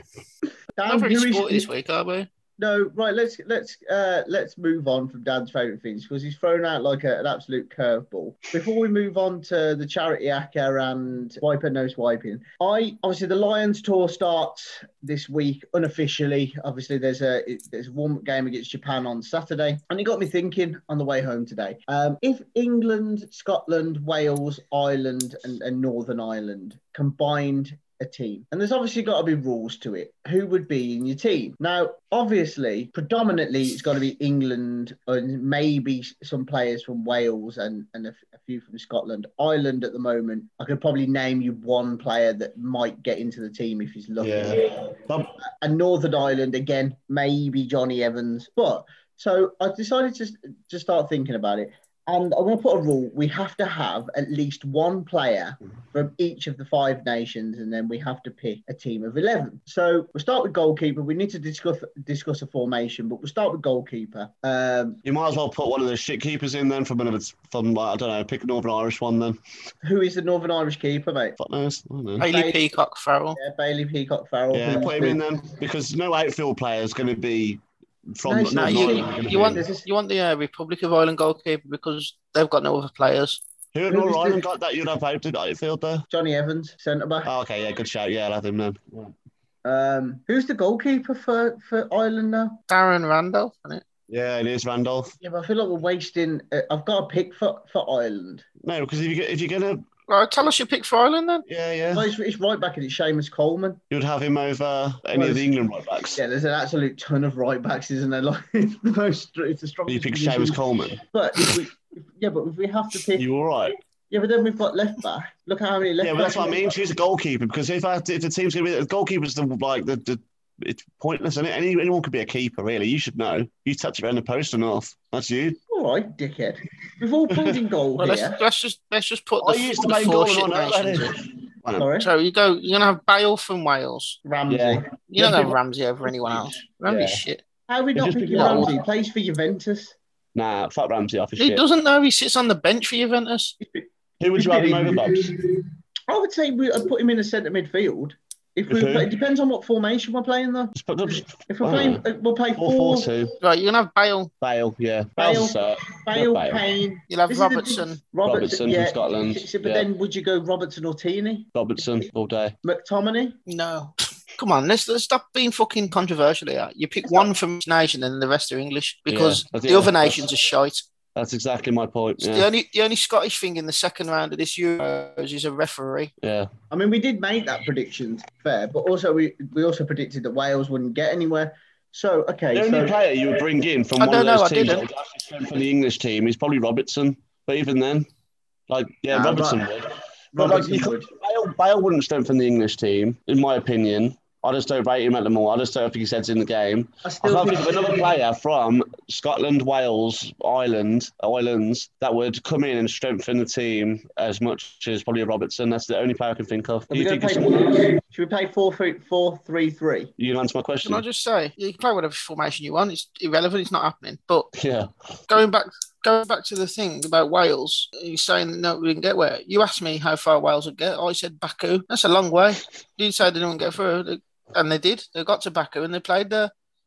Not Dan, very who is- sporty this week, are we? no, right. Let's let's uh, let's move on from Dan's favourite things because he's thrown out like a, an absolute curveball. Before we move on to the charity hacker and wiper no swiping, I obviously the Lions tour starts this week unofficially. Obviously, there's a it- there's a warm up game against Japan on Saturday, and it got me thinking on the way home today. Um, if England, Scotland, Wales, Ireland, and, and Northern Ireland combined a team. And there's obviously got to be rules to it. Who would be in your team? Now, obviously, predominantly it's got to be England and maybe some players from Wales and, and a, f- a few from Scotland. Ireland at the moment, I could probably name you one player that might get into the team if he's lucky. Yeah. Um, And Northern Ireland, again, maybe Johnny Evans. But so I decided to, to start thinking about it. And I'm going to put a rule: we have to have at least one player from each of the five nations, and then we have to pick a team of eleven. So we'll start with goalkeeper. We need to discuss discuss a formation, but we'll start with goalkeeper. Um, You might as well put one of those shit keepers in then from another, from like, I don't know, pick a Northern Irish one then. who is the Northern Irish keeper, mate? Fuck knows. I don't know. Bailey Bailey- Peacock Farrell. Yeah, Bailey Peacock Farrell. Yeah, put him in then because no outfield player is going to be from. No, No, Northern you, Ireland are gonna you be- want you want the uh, Republic of Ireland goalkeeper because they've got no other players. who at who is Northern the- Ireland got that? You'd have outfield, outfield there. Johnny Evans, centre back. Oh, okay, yeah, good shout. Yeah, I'll have him then. Um, who's the goalkeeper for, for Ireland now? Darren Randolph, isn't it? Yeah, it is Randolph. Yeah, but I feel like we're wasting. Uh, I've got a pick for, for Ireland. No, because if you if you're gonna, Right, tell us your pick for Ireland then. yeah, yeah, Well, it's, it's right back and it's Seamus Coleman. you'd have him over any Well, of the England right backs. Yeah, there's an absolute ton of right backs, isn't there? Like it's the most, it's the But strongest. You pick position. Seamus Coleman. But if we, if, yeah, but if we have to pick, You all right? yeah, but then we've got left back. Look at how many left. Yeah, but that's what I backs mean. Choose a goalkeeper because if I, if the team's gonna be the goalkeeper's the like the, the it's pointless. isn't it? Any, anyone could be a keeper really. You should know. You touch around the post enough. That's you. All right, dickhead. We've all pulled in goal Well, let's, here. let's just let's just put I the, used to the play four goal shit on nations. in. that. Sorry, So you go. You're gonna have Bale from Wales. Ramsey. Yeah. You don't have Ramsey over anyone else. Ramsey's shit. How are we They not just picking picked him up. Ramsey? He plays for Juventus. Nah, fuck Ramsey off his He shit. doesn't know. He sits on the bench for Juventus. Who would you have him over, Bobs? I would say we, I'd put him in a centre midfield. If we With who? play, it depends on what formation we're playing though. Just put just If we're playing, uh, we'll play Oh. four four four. two. Right, you're gonna have Bale. Bale, yeah. Bale. Bale's a start. Bale, Bale. Payne, You'll have This is the Robertson. Robertson Robertson. from Yeah. Scotland, So- but yeah. then would you go Robertson or Tini, Robertson all day. McTominay? No. Come on, let's, let's stop being fucking controversial here. You pick one from each nation and the rest are English because Yeah, I think the other that's- nations are shite. That's exactly my point. The Yeah. only the only Scottish thing in the second round of this Euros is a referee. yeah. I mean, we did make that prediction, to be fair, but also we we also predicted that Wales wouldn't get anywhere. So okay, The only so player you would bring in from I one of don't know, those I teams that didn't. would actually spend from the English team is probably Robertson. But even then, like yeah, Nah, Robertson but- would. But like, Robertson you could, would. Bale, Bale wouldn't strengthen the English team, in my opinion. I just don't rate him at the moment. I just don't think his head's in the game. I I still can't think think of another player from Scotland, Wales, Ireland, Islands that would come in and strengthen the team as much as probably Robertson. That's the only player I can think of. Are we Do you gonna think it's, play, should we play four three four three three? you answer my Can question? I just say you can play whatever formation you want? It's irrelevant. It's not happening. But Yeah. going back going back to the thing about Wales, you're saying no, we didn't get where. You asked me how far Wales would get. I said Baku. That's a long way. You said they didn't get through, and they did. They got to Baku and they played there.